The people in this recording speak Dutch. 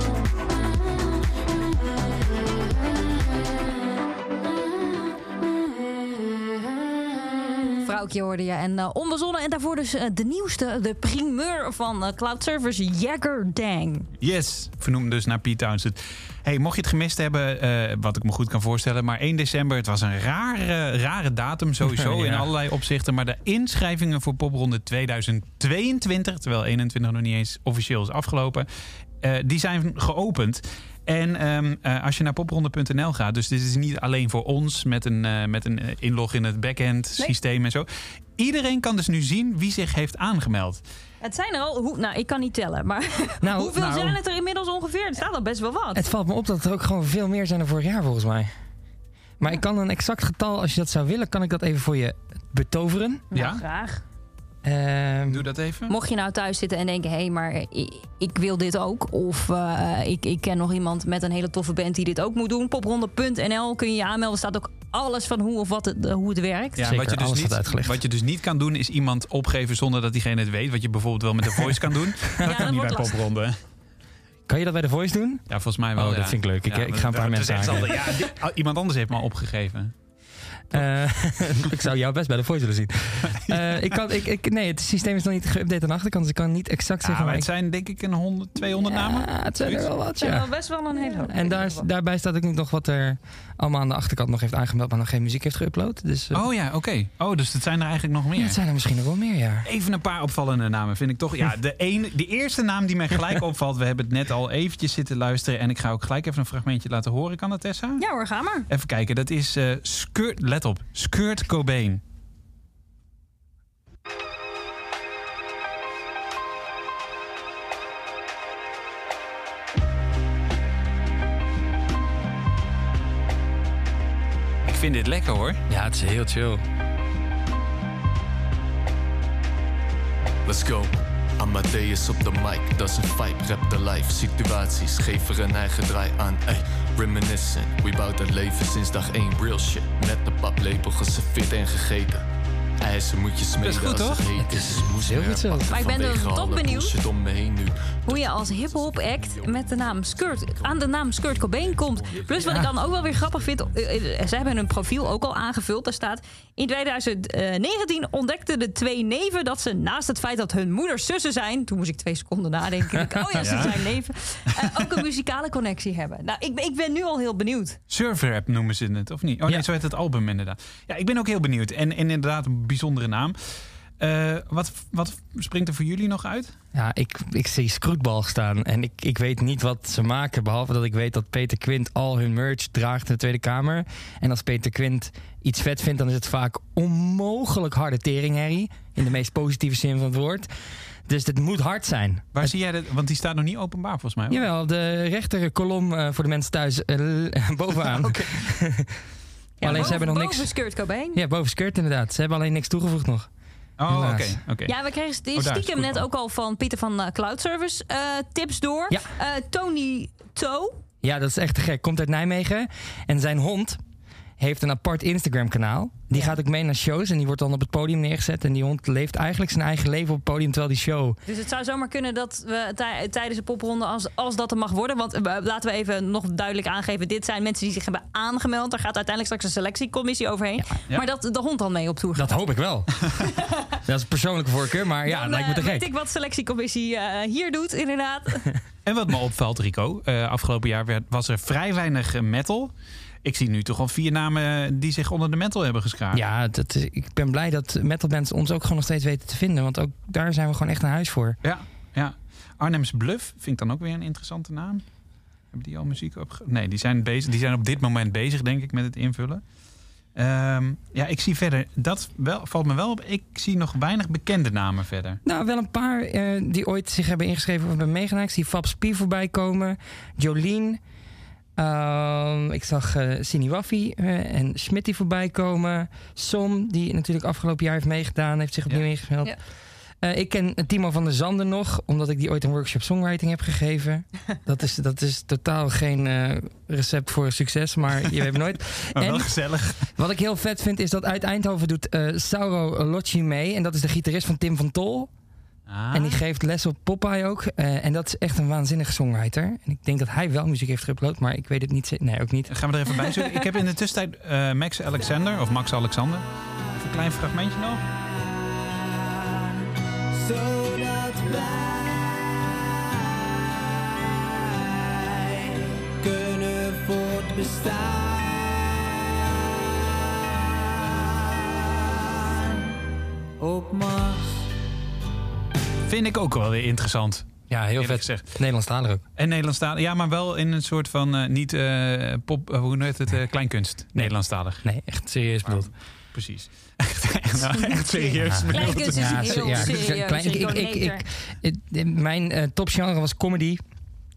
Vrouwtje hoorde je. En eh, onbezonnen. En daarvoor dus eh, de nieuwste, de primeur van eh, Cloud Service, Jagger Dang. Yes, vernoemd dus naar Pete Townsend. Hey, mocht je het gemist hebben, eh, wat ik me goed kan voorstellen, maar 1 december, het was een rare, rare datum sowieso in allerlei opzichten. Maar de inschrijvingen voor Popronde 2022, terwijl 21 nog niet eens officieel is afgelopen, eh, die zijn geopend. En ehm, eh, als je naar popronde.nl gaat, dus dit is niet alleen voor ons met een, eh, met een eh, inlog in het backend Nee. systeem en zo. Iedereen kan dus nu zien wie zich heeft aangemeld. Het zijn er al, hoe, nou ik kan niet tellen, maar Nou, hoeveel nou, zijn het er inmiddels ongeveer? Het staat al best wel wat. Het valt me op dat er ook gewoon veel meer zijn dan vorig jaar volgens mij. Maar ik kan een exact getal, als je dat zou willen, kan ik dat even voor je betoveren. Ja? graag. Ehm, Doe dat even. Mocht je nou thuis zitten en denken, hé, maar ik, ik wil dit ook. Of eh, ik, ik ken nog iemand met een hele toffe band die dit ook moet doen. Popronde.nl kun je je aanmelden. staat ook alles van hoe of wat het, eh, hoe het werkt. Ja, Zeker, wat, je dus niet, wat je dus niet kan doen, is iemand opgeven zonder dat diegene het weet. Wat je bijvoorbeeld wel met de voice kan doen. dat dat kan niet bij lastig. popronde. kan je dat bij de Voice doen? Ja, volgens mij wel. Oh, dat ja. vind ik leuk. Ik- ik ga een paar dat mensen altijd- ja, oh, iemand anders heeft me opgegeven. Eh, ik zou jou best bij de Voice willen zien. Eh, ik kan, ik, ik, nee, het systeem is nog niet geüpdate aan de achterkant, dus ik kan niet exact Ja, zeggen. maar maar het zijn denk ik een 100, 200 ik- namen. Ja, het zijn er wel wat, Het zijn ja. wel best wel een hele hoop. En daar, daarbij staat ook niet nog wat er allemaal aan de achterkant nog heeft aangemeld, maar nog geen muziek heeft geüpload. Dus eh, Oh ja, oké. Oh, dus het zijn er eigenlijk nog ja, meer. het zijn er misschien nog wel meer, ja. Even een paar opvallende namen vind ik toch. Ja, de, ene, de eerste naam die mij gelijk opvalt. We hebben het net al eventjes zitten luisteren. En ik ga ook gelijk even een fragmentje laten horen. Kan dat, Tessa? Ja hoor, ga maar. Even kijken. Dat is eh Skirt... Let op. Skirt Cobain. Ik vind dit lekker hoor. Ja, het is heel chill. Let's go. Amadeus op de mic, dat is een vibe, rap de life. Situaties, geef er een eigen draai aan. Ey, reminiscent, we bouwt het leven sinds dag 1, real shit. Met de paplepel geserveerd en gegeten. IJzer moet je smeden Dat is goed, het toch? heet is. Heel goed zo. Maar ik ben top alle benieuwd. bullshit om me heen nu. Hoe je als hip-hop act met de naam Skirt aan de naam Skirt Cobain komt. Plus wat ik dan ook wel weer grappig vind. eh, eh, Ze hebben hun profiel ook al aangevuld. Daar staat. In 2019 ontdekten de twee neven dat ze naast het feit dat hun moeders zussen zijn. Toen moest ik twee seconden nadenken. Ik, oh ja, ze Ja. zijn neven. eh, ook een muzikale connectie hebben. Nou, ik, ben- ik ben nu al heel benieuwd. Surfer Rap noemen ze het, of niet? Oh nee, Ja. zo heet het album inderdaad. Ja, ik ben ook heel benieuwd. En, en inderdaad bijzondere naam. Eh, wat, wat springt er voor jullie nog uit? Ja, ik, ik zie Scrootbal staan en ik, ik weet niet wat ze maken. Behalve dat ik weet dat Peter Quint al hun merch draagt in de Tweede Kamer. En als Peter Quint iets vet vindt, dan is het vaak onmogelijk harde teringherrie. In de meest positieve zin van het woord. Dus het moet hard zijn. Waar zie jij dat? Want die staat nog niet openbaar volgens mij. hoor. Jawel, de rechter kolom eh, voor de mensen thuis eh, bovenaan. Ja, Alleen ze hebben nog boven niks. Skirt Cobain. Ja, boven skirt inderdaad. Ze hebben alleen niks toegevoegd nog. Oh, oké. Ja, we kregen sti- Oh, stiekem net ook al van Pieter van eh, Cloud Service eh, tips door. Ja. Eh, Tony To. Ja, dat is echt te gek. Komt uit Nijmegen. En zijn hond heeft een apart Instagram kanaal. Die gaat ook mee naar shows en die wordt dan op het podium neergezet. En die hond leeft eigenlijk zijn eigen leven op het podium terwijl die show. Dus het zou zomaar kunnen dat we tij- tijdens de popronde, als, als dat er mag worden. Want eh, laten we even nog duidelijk aangeven: dit zijn mensen die zich hebben aangemeld. Er gaat uiteindelijk straks een selectiecommissie overheen. Ja. Maar dat de hond dan mee op tour gaat. Dat hoop ik wel. dat is een persoonlijke voorkeur, maar ja, dan lijkt me te eh, weet gek. ik wat de selectiecommissie eh, hier doet, inderdaad. En wat me opvalt, Rico, eh, afgelopen jaar werd, was er vrij weinig metal. Ik zie nu toch al vier namen die zich onder de metal hebben geschaard. Ja, dat, is- ik ben blij dat metalbands ons ook gewoon nog steeds weten te vinden. Want ook daar zijn we gewoon echt een huis voor. Ja, ja. Arnhems Bluff vind ik dan ook weer een interessante naam. Hebben die al muziek op? Nee, die zijn, bezig, die zijn op dit moment bezig, denk ik, met het invullen. Ehm, ja, ik zie verder, dat wel, valt me wel op. Ik zie nog weinig bekende namen verder. Nou, wel een paar eh, die ooit zich hebben ingeschreven of hebben meegedaan. Ik zie Fab Spie voorbij komen. Jolien. Ehm, ik zag eh Sini Waffi eh, en Schmitty voorbij komen. Som, die natuurlijk afgelopen jaar heeft meegedaan, heeft zich opnieuw Ja. ingemeld. Ja. Eh, ik ken Timo van der Zanden nog, omdat ik die ooit een workshop songwriting heb gegeven. dat, is, dat is totaal geen eh, recept voor succes, maar je weet nooit. Maar wel En- gezellig. Wat ik heel vet vind, is dat uit Eindhoven doet eh Sauro Locci mee. En dat is de gitarist van Tim van Tol. Ah. En die geeft les op Popeye ook. Eh, en dat is echt een waanzinnige songwriter. En ik denk dat hij wel muziek heeft geüpload, maar ik weet het niet. Nee, ook niet. Gaan we er even bij zoeken. Ik heb in de tussentijd eh, Max Alexander, of Max Alexander. Even een klein fragmentje nog. Zodat wij kunnen voortbestaan op Mars. Vind ik ook wel weer interessant. Ja, heel vet. gezegd. Nederlandstalig ook. En Nederlandstalig. Ja, maar wel in een soort van eh, niet eh, pop, eh, hoe heet het, eh, kleinkunst. Nederlandstalig. Nee, echt serieus bedoeld. Precies. Echt, echt, nou, echt serieus. Kleinkunst is Ja, heel ja, serieus. klein- ik- ik- ik- Mijn eh, topgenre was comedy.